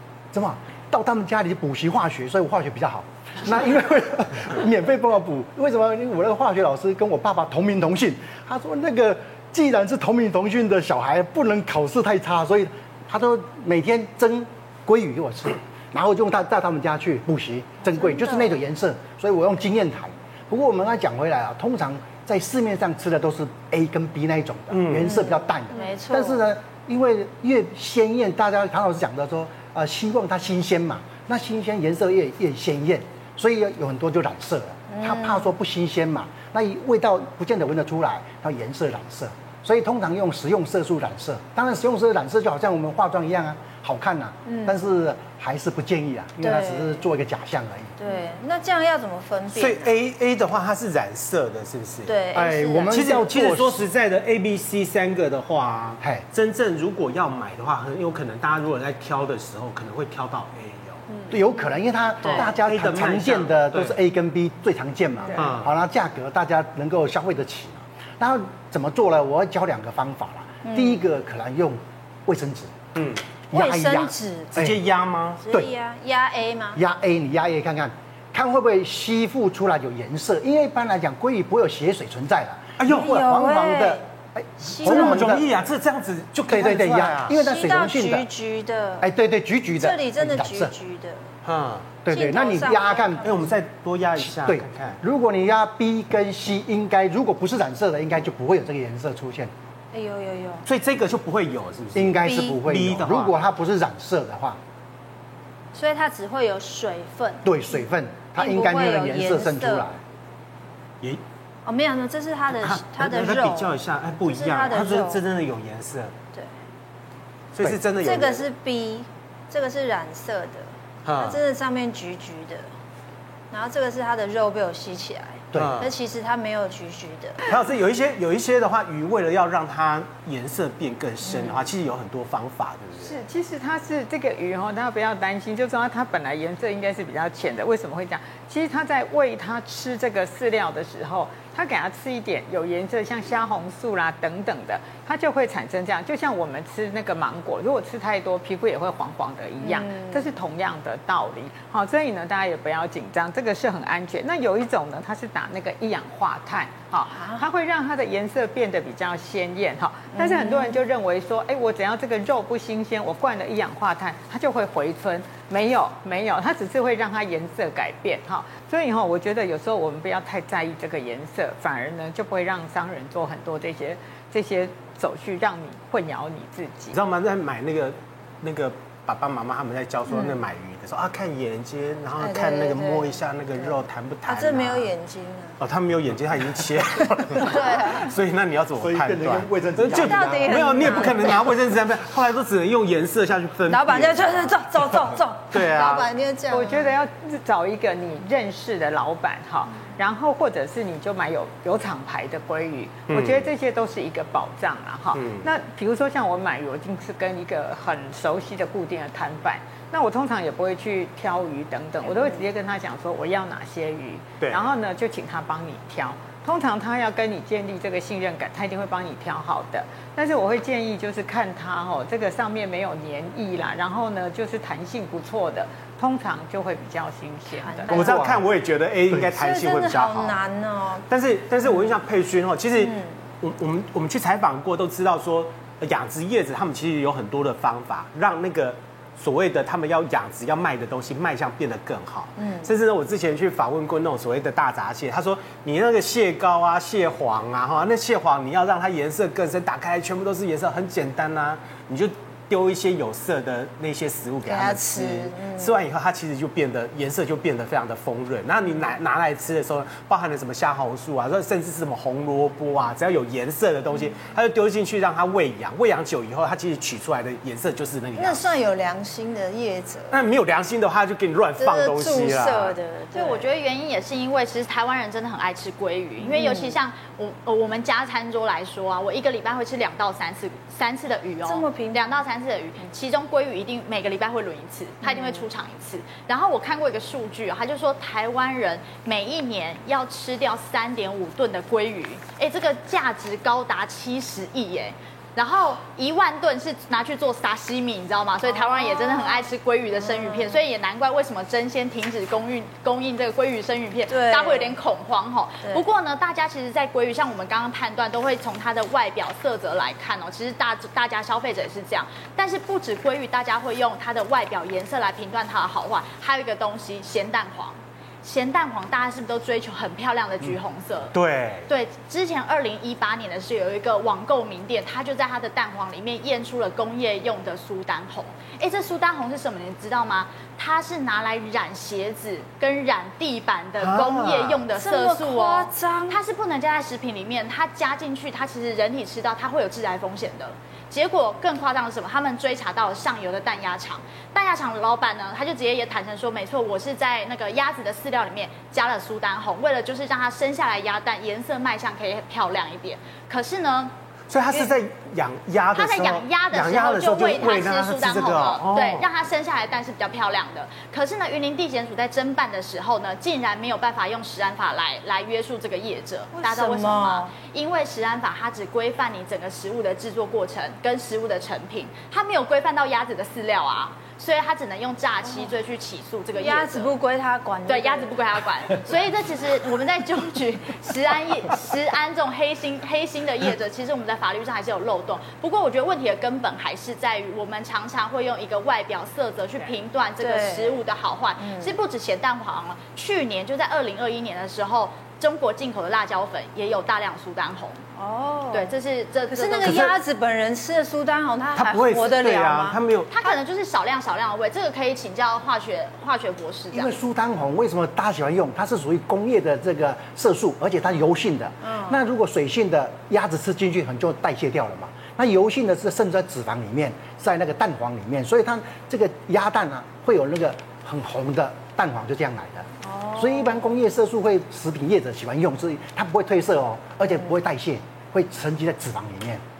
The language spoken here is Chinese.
怎么到他们家里去补习化学，所以我化学比较好。那因为 免费帮我补，为什么？因为我那个化学老师跟我爸爸同名同姓，他说那个既然是同名同姓的小孩，不能考试太差，所以他都每天蒸鲑鱼给我吃，然后就用他带他们家去补习蒸鲑鱼，真的就是那种颜色，所以我用经验谈。不过我们要讲回来啊，通常在市面上吃的都是 A 跟 B 那一种的，颜色比较淡的。没错但是呢，因为越鲜艳，大家唐老师讲的说，呃，希望它新鲜嘛，那新鲜颜色越越鲜艳，所以有很多就染色了。他怕说不新鲜嘛，那味道不见得闻得出来，它颜色染色，所以通常用食用色素染色。当然，食用色素染色就好像我们化妆一样啊，好看呐、但是还是不建议啊，因为它对只是做一个假象而已。对，那这样要怎么分所以辨？ A A 的话，它是染色的，是不是？。对，哎是啊我们其实要做其实说实在的，A、B、C 三个的话啊嗨，真正如果要买的话，很有可能大家如果在挑的时候，可能会挑到 A 哦。嗯对，有可能，因为它对大家 A 的常卖常见相的都是对 A 跟 B 最常见嘛对，嗯好，那价格大家能够消费得起嘛。那怎么做呢？我要教两个方法啦。第一个可能用卫生纸嗯，压卫一压生，纸直接压吗？直对接压压 A 吗？压 A，你压 A 看看，看会不会吸附出来有颜色？因为一般来讲，鲑鱼不会有血水存在的，哎呦如果黄黄的，哎，吸这红么红容易的，啊，这这样子就可以对对对，看得出来压啊，因为它吸水到溶性橘的，橘的，哎，对对，橘橘的，哎这里真的染橘色橘的，嗯，对对，镜头那你上压来看看哎，我们再多压一下，对看看，。如果你压 B 跟 C，应该如果不是染色的，应该就不会有这个颜色出现，哎呦呦呦，所以这个就不会有，是不是？应该是不会 B 有的话如果它不是染色的话，所以它只会有水分。对水分，它应该没有颜色渗出来。也哦，没有没有，这是它的啊它的来肉。比较一下，哎，不一这是样，它的它肉这这真的有颜色，对，所以是真的有这颜色。个是 B，这个是染色的，它啊真的上面橘橘的，然后这个是它的肉被我吸起来，对，嗯但其实它没有橘橘的。还有是有一些有一些的话，鱼为了要让它颜色变更深嗯的话，其实有很多方法，对不对？是，其实它是这个鱼哦，大家不要担心，就知道它本来颜色应该是比较浅的。为什么会这样？其实它在喂它吃这个饲料的时候，它给它吃一点有颜色，像虾红素啦等等的，它就会产生这样。就像我们吃那个芒果，如果吃太多，皮肤也会黄黄的一样，这是同样的道理。好，所以呢，大家也不要紧张，这个是很安全。那有一种呢，它是打那个一氧化碳。哈，它会让它的颜色变得比较鲜艳哈。但是很多人就认为说，哎，我只要这个肉不新鲜，我灌了一氧化碳，它就会回春。没有，没有，它只是会让它颜色改变哈。所以哈，我觉得有时候我们不要太在意这个颜色，反而呢就不会让商人做很多这些这些手续，让你混淆你自己你知。道吗？在买那个那个爸爸妈妈他们在教说那买鱼的时候、啊，看眼睛，然后嗯哎对看那个对对摸一下那个肉弹不弹、他啊。这没有眼睛啊，哦，他没有眼睛，他已经切了， 对啊， 所以那你要怎么所以判变成断？用卫生纸就到底很没有，你也难不可能拿卫生纸在那边，后来都只能用颜色下去分别。老板就说走走走走， 对啊老板就这样啊，我觉得要找一个你认识的老板哈，嗯然后或者是你就买有有厂牌的鲑鱼，嗯我觉得这些都是一个保障啦哈嗯。那比如说像我买鱼，我一定是跟一个很熟悉的固定的摊贩，那我通常也不会去挑鱼等等，我都会直接跟他讲说我要哪些鱼，嗯对然后呢就请他帮你挑。通常他要跟你建立这个信任感，他一定会帮你挑好的。但是我会建议就是看他哦，这个上面没有粘液啦，然后呢就是弹性不错的，通常就会比较新鲜的。我这样看，我也觉得 A 应该弹性所会以比真的较好好。难哦，但是，但是我印象佩君哦，其实我我们我们去采访过，都知道说呃养殖业者他们其实有很多的方法，让那个所谓的他们要养殖要卖的东西卖相变得更好。嗯，甚至呢，我之前去访问过那种所谓的大闸蟹，他说你那个蟹膏啊、蟹黄啊，哈，那蟹黄你要让它颜色更深，打开来全部都是颜色，很简单呐、你就。丢一些有色的那些食物给它给它们吃吃，嗯吃完以后，它其实就变得颜色就变得非常的丰润。那你嗯拿拿来吃的时候，包含了什么虾红素啊，甚至是什么红萝卜啊，只要有颜色的东嗯西，它就丢进去让它喂养。喂养久以后，它其实取出来的颜色就是那个那样子。算有良心的业者，那没有良心的话，就给你乱放这东是西注啦射。的，对，我觉得原因也是因为，其实台湾人真的很爱吃鲑鱼，因为尤其像我呃我们家餐桌来说啊，我一个礼拜会吃两到三次三次的鱼哦，这么频繁嗯两到三次的鱼，其中鲑鱼一定每个礼拜会轮一次，它一定会出场一次。然后我看过一个数据、哦，他就说台湾人每一年要吃掉三点五吨的鲑鱼，哎，这个价值高达七十亿耶。然后一万吨是拿去做沙西米，你知道吗？所以台湾人也真的很爱吃鲑鱼的生鱼哦片，所以也难怪为什么争先停止供应供应这个鲑鱼生鱼片，对大家会有点恐慌哈、对不过呢，大家其实，在鲑鱼像我们刚刚判断，都会从它的外表色泽来看哦。其实大大家消费者也是这样，但是不止鲑鱼，大家会用它的外表颜色来评断它的好坏，还有一个东西咸蛋黄。咸蛋黄，大家是不是都追求很漂亮的橘红色？嗯对，对，之前二零一八年的是有一个网购名店，它就在它的蛋黄里面验出了工业用的苏丹红。哎，这苏丹红是什么？你知道吗？它是拿来染鞋子跟染地板的工业用的色啊这么素夸哦。张它是不能加在食品里面，它加进去，它其实人体吃到它会有致癌风险的。结果更夸张的是什么？他们追查到了上游的蛋鸭厂，蛋鸭厂的老板呢，他就直接也坦诚说，没错，我是在那个鸭子的饲料里面加了苏丹红，为了就是让它生下来鸭蛋颜色卖相可以漂亮一点。可是呢，所以它是在养鸭的他在时候，养鸭的养时鸭候的就喂它喂让吃它苏丹吃这红个了，哦，对，让它生下来的蛋是比较漂亮的。可是呢，云林地检署在侦办的时候呢，竟然没有办法用食安法来来约束这个业者，大家知道为什么吗？因为食安法它只规范你整个食物的制作过程跟食物的成品，它没有规范到鸭子的饲料啊，所以它只能用诈欺罪去起诉这个业者鸭子不归他管，对，鸭子不归他 管，所以这其实我们在纠举食安业、食安这种黑心黑心的业者， 其实我们在法律上还是有漏洞。不过我觉得问题的根本还是在于，我们常常会用一个外表色泽去评断这个对嗯食物的好坏。其实不止咸蛋黄了，去年就在二零二一年的时候，中国进口的辣椒粉也有大量苏丹红。哦，对，。这是这可可是那个鸭子本人吃的苏丹红，它它还不会活得对了啊吗？，它没有它可能就是少量少量的味，这个可以请教化学化学博士这因样为。苏丹红为什么大家喜欢用？它是属于工业的这个色素，而且它油性的。那如果水性的鸭子吃进去，很就代谢掉了嘛。那油性的是渗在脂肪里面，在那个蛋黄里面，所以它这个鸭蛋啊会有那个很红的蛋黄，就这样来的。哦。所以一般工业色素会食品业者喜欢用，是它不会褪色哦，而且不会代谢，会沉积在脂肪里面。